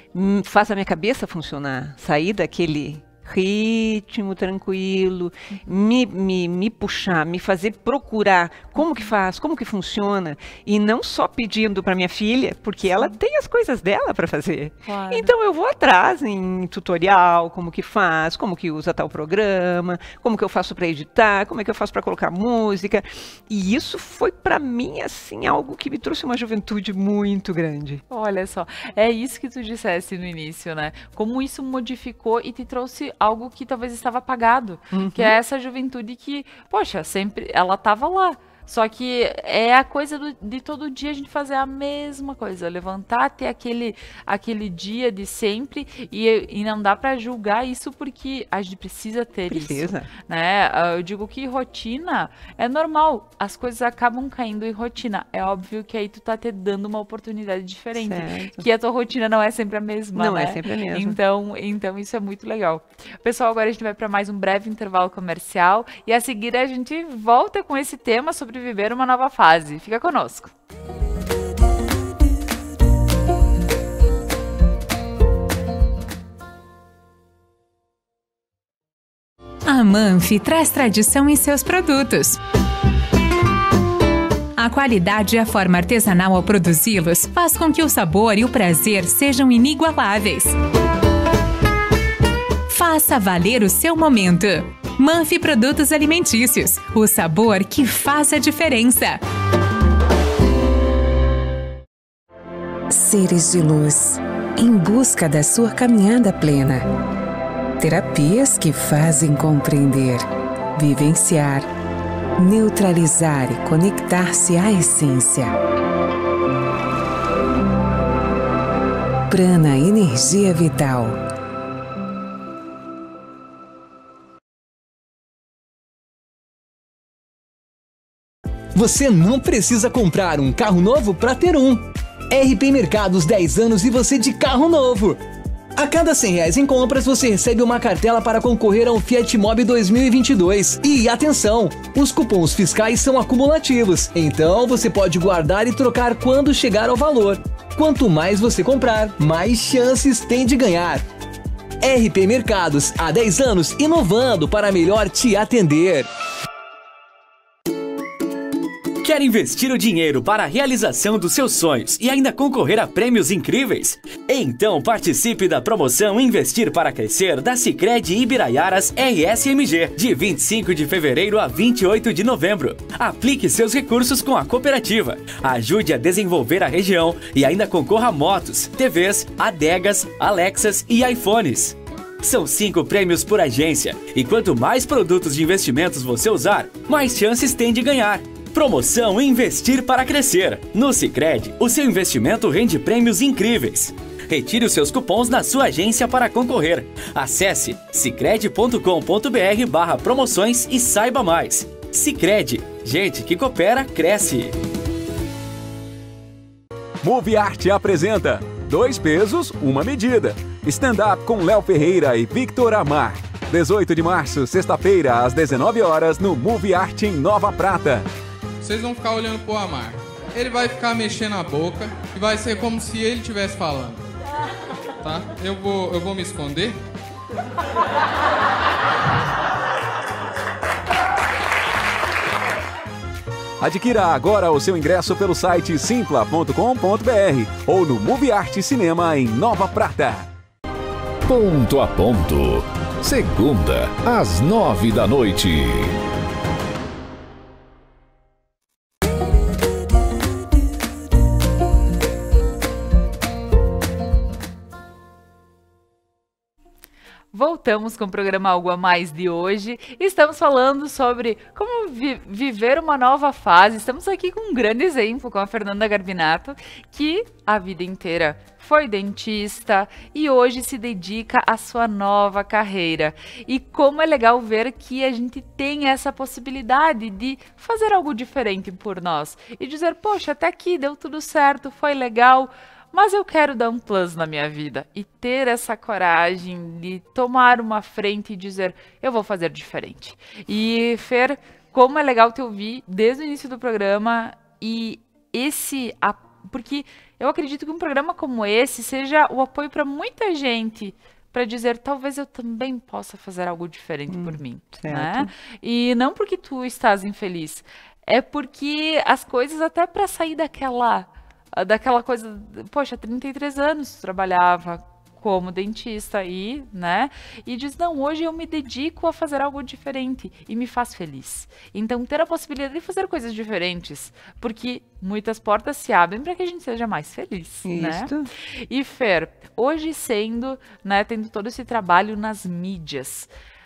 Hum, Faz a minha cabeça funcionar. Sair daquele ritmo tranquilo, me, me, me puxar, me fazer procurar como que faz, como que funciona. E não só pedindo para minha filha, porque ela tem as coisas dela para fazer. Claro. Então eu vou atrás em tutorial, como que faz, como que usa tal programa, como que eu faço para editar, como é que eu faço para colocar música. E isso foi para mim assim algo que me trouxe uma juventude muito grande. Olha só, é isso que tu dissesse no início, né? Como isso modificou e te trouxe algo que talvez estava apagado, que é essa juventude que, poxa, sempre ela tava lá. Só que é a coisa do- de todo dia a gente fazer a mesma coisa, levantar, ter aquele, aquele dia de sempre e, e não dá pra julgar isso porque a gente precisa ter isso Precisa. né? Ah, Eu digo que rotina é normal, as coisas acabam caindo em rotina. É óbvio que aí tu tá te dando uma oportunidade diferente, Certo. que a tua rotina não é sempre a mesma, Não né? é sempre a mesma. Então, então isso é muito legal. Pessoal, agora a gente vai para mais um breve intervalo comercial e a seguir a gente volta com esse tema sobre viver uma nova fase. Fica conosco. A Manfi traz tradição em seus produtos. A qualidade e a forma artesanal ao produzi-los faz com que o sabor e o prazer sejam inigualáveis. Faça valer o seu momento. Manfi Produtos Alimentícios, o sabor que faz a diferença. Seres de luz, em busca da sua caminhada plena. Terapias que fazem compreender, vivenciar, neutralizar e conectar-se à essência. Prana Energia Vital. Você não precisa comprar um carro novo para ter um. RP Mercados 10 anos e você de carro novo. A cada 100 reais em compras, você recebe uma cartela para concorrer ao Fiat Mobi 2022. E atenção, os cupons fiscais são acumulativos, então você pode guardar e trocar quando chegar ao valor. Quanto mais você comprar, mais chances tem de ganhar. RP Mercados, há 10 anos inovando para melhor te atender. Quer investir o dinheiro para a realização dos seus sonhos e ainda concorrer a prêmios incríveis? Então participe da promoção Investir para Crescer da Sicredi Ibiraiaras RSMG, de 25 de fevereiro a 28 de novembro. Aplique seus recursos com a cooperativa, ajude a desenvolver a região e ainda concorra a motos, TVs, adegas, Alexas e iPhones. São cinco prêmios por agência, e quanto mais produtos de investimentos você usar, mais chances tem de ganhar. Promoção Investir para Crescer. No Sicredi, o seu investimento rende prêmios incríveis. Retire os seus cupons na sua agência para concorrer. Acesse sicredi.com.br barra promoções e saiba mais. Sicredi, gente que coopera, cresce. Move Arte apresenta Dois Pesos, Uma Medida. Stand-up com Léo Ferreira e Victor Amar. 18 de março, sexta-feira, às 19 horas, no Move Arte em Nova Prata. Vocês vão ficar olhando pro Amar. Ele vai ficar mexendo a boca e vai ser como se ele estivesse falando. Tá? Eu vou, eu vou me esconder. Adquira agora o seu ingresso pelo site simpla.com.br ou no Move Arte Cinema em Nova Prata. Ponto a ponto. Segunda, às nove da noite. Voltamos com o programa Algo a Mais de hoje. Estamos falando sobre como vi viver uma nova fase. Estamos aqui com um grande exemplo com a Fernanda Garbinato, que a vida inteira foi dentista e hoje se dedica à sua nova carreira. E como é legal ver que a gente tem essa possibilidade de fazer algo diferente por nós e dizer, poxa, até aqui deu tudo certo, foi legal mas eu quero dar um plus na minha vida e ter essa coragem de tomar uma frente e dizer, eu vou fazer diferente. E Fer, como é legal te ouvir desde o início do programa e esse porque eu acredito que um programa como esse seja o apoio para muita gente para dizer talvez eu também possa fazer algo diferente hum, por mim, certo. né? E não porque tu estás infeliz, é porque as coisas até para sair daquela daquela coisa, poxa, 33 anos trabalhava como dentista e, né? E diz: "Não, hoje eu me dedico a fazer algo diferente e me faz feliz". Então, ter a possibilidade de fazer coisas diferentes, porque muitas portas se abrem para que a gente seja mais feliz? Isso. né? E Fer, hoje sendo, né, tendo todo esse trabalho nas mídias,